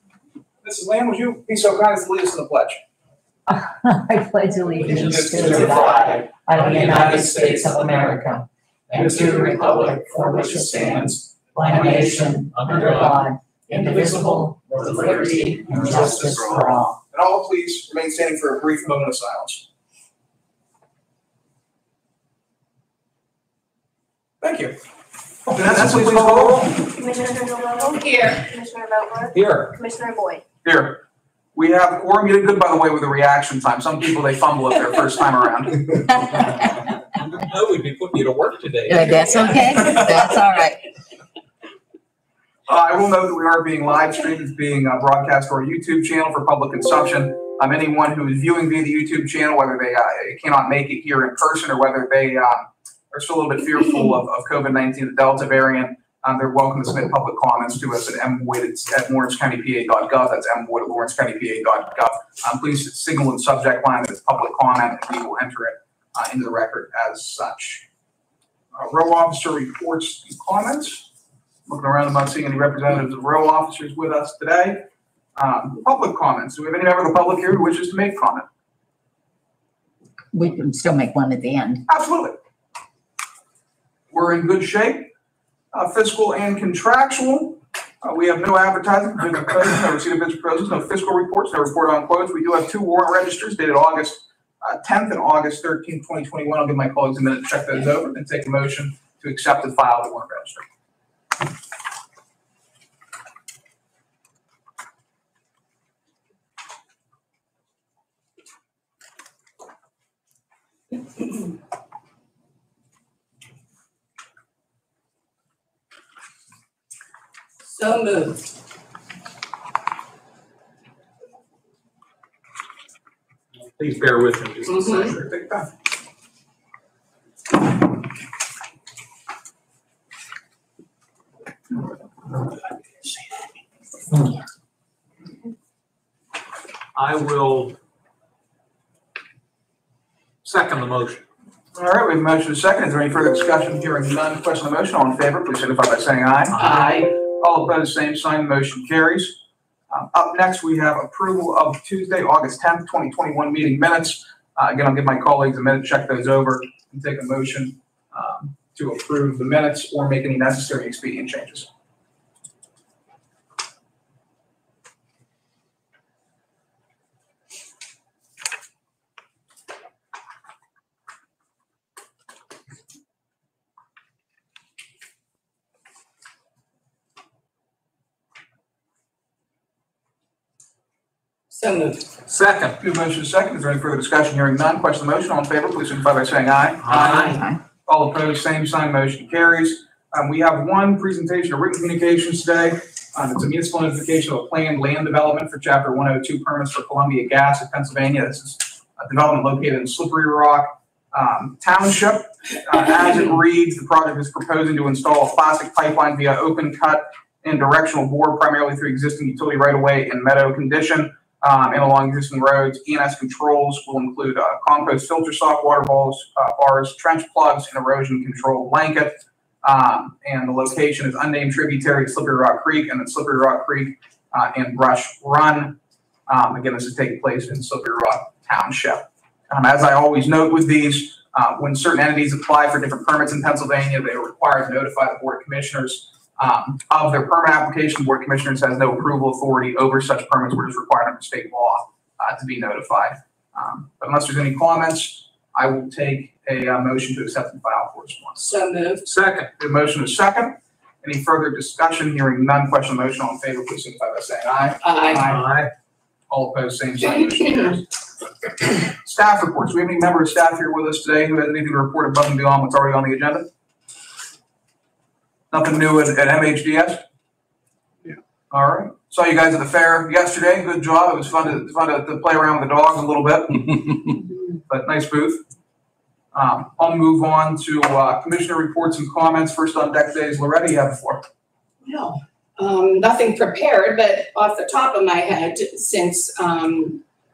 Mrs. Lamb, would you be so kind as to lead us in the pledge? I pledge allegiance to the flag of the United States of America and to the republic for which it stands, one nation, under God, indivisible, with liberty and justice for all. And all please remain standing for a brief moment of silence. Thank you. Okay, that's please call the roll. Commissioner Gervail? Here. Commissioner Vogler? Here. Commissioner Boyd? Here. We have quorum. You did good, by the way, with the reaction time. Some people, they fumble it their first time around. I No, we'd be putting you to work today. Uh, That's okay, that's all right. Uh, I will note that we are being live streamed, it's being uh, broadcast to our YouTube channel for public consumption. Um, anyone who is viewing via the YouTube channel, whether they, uh, cannot make it here in person or whether they, uh, are still a little bit fearful of, of COVID-19, the Delta variant, um, they're welcome to submit public comments to us at mboyd at lawrencecountypa.gov. That's mboyd at lawrencecountypa.gov. Um, please signal in subject line that it's public comment and we will enter it, uh, into the record as such. Uh, row officer reports and comments looking around, I'm not seeing any representatives of row officers with us today. Um, public comments, do we have any member of the public here who wishes to make comment? We can still make one at the end. Absolutely. We're in good shape, uh, fiscal and contractual. Uh, we have no advertising, no no receipt of proposals, no fiscal reports, no report on quotes. We do have two warrant registers dated August uh, tenth and August thirteenth, twenty twenty-one. I'll give my colleagues a minute to check those over and take a motion to accept and file the warrant register. So moved. Please bear with me just a Mhm. second. Take your time. I will second the motion. All right, we have a motion and a second. Is there any further discussion? Hearing none, question on the motion, all in favor, please signify by saying aye. Aye. All opposed, same sign, motion carries. Um, Up next, we have approval of Tuesday, August 10th, 2021 meeting minutes. Uh, Again, I'll give my colleagues a minute to check those over and take a motion um, to approve the minutes or make any necessary expedient changes. So moved. Second. Good motion and a second. Is there any further discussion? Hearing none, question on the motion, all in favor, please signify by saying aye. Aye. All opposed, same sign, motion carries. Um, we have one presentation of written communications today. Um, it's a municipal notification of a planned land development for chapter one oh two permits for Columbia Gas of Pennsylvania. This is a development located in Slippery Rock, um, Township. Uh, as it reads, the project is proposing to install a plastic pipeline via open cut and directional bore primarily through existing utility right of way in meadow condition um, and along existing roads. E&S controls will include uh, compost filter sock water balls, uh, bars, trench plugs, and erosion control blanket. Um, and the location is unnamed tributary to Slippery Rock Creek and then Slippery Rock Creek uh, and Brush Run. Um, again, this is taking place in Slippery Rock Township. Um, as I always note with these, uh, when certain entities apply for different permits in Pennsylvania, they are required to notify the Board of Commissioners um, of their permit application. Board of Commissioners has no approval authority over such permits, which is required under state law uh, to be notified. Um, but unless there's any comments, I will take a uh, motion to accept and file correspondence. So moved. Second. The motion is second. Any further discussion? Hearing none, question the motion, all in favor, please signify by saying aye. Aye. Aye. All opposed, same sign, motion carries. Staff reports. Do we have any member of staff here with us today who has anything to report above and beyond what's already on the agenda? Nothing new at, at MHDS? Yeah. All right. Saw you guys at the fair yesterday. Good job. It was fun to, fun to, to play around with the dogs a little bit, but nice booth. Um, I'll move on to, uh, commissioner reports and comments. First on deck today is Loretta. You have the floor. No, um, nothing prepared, but off the top of my head, since, um,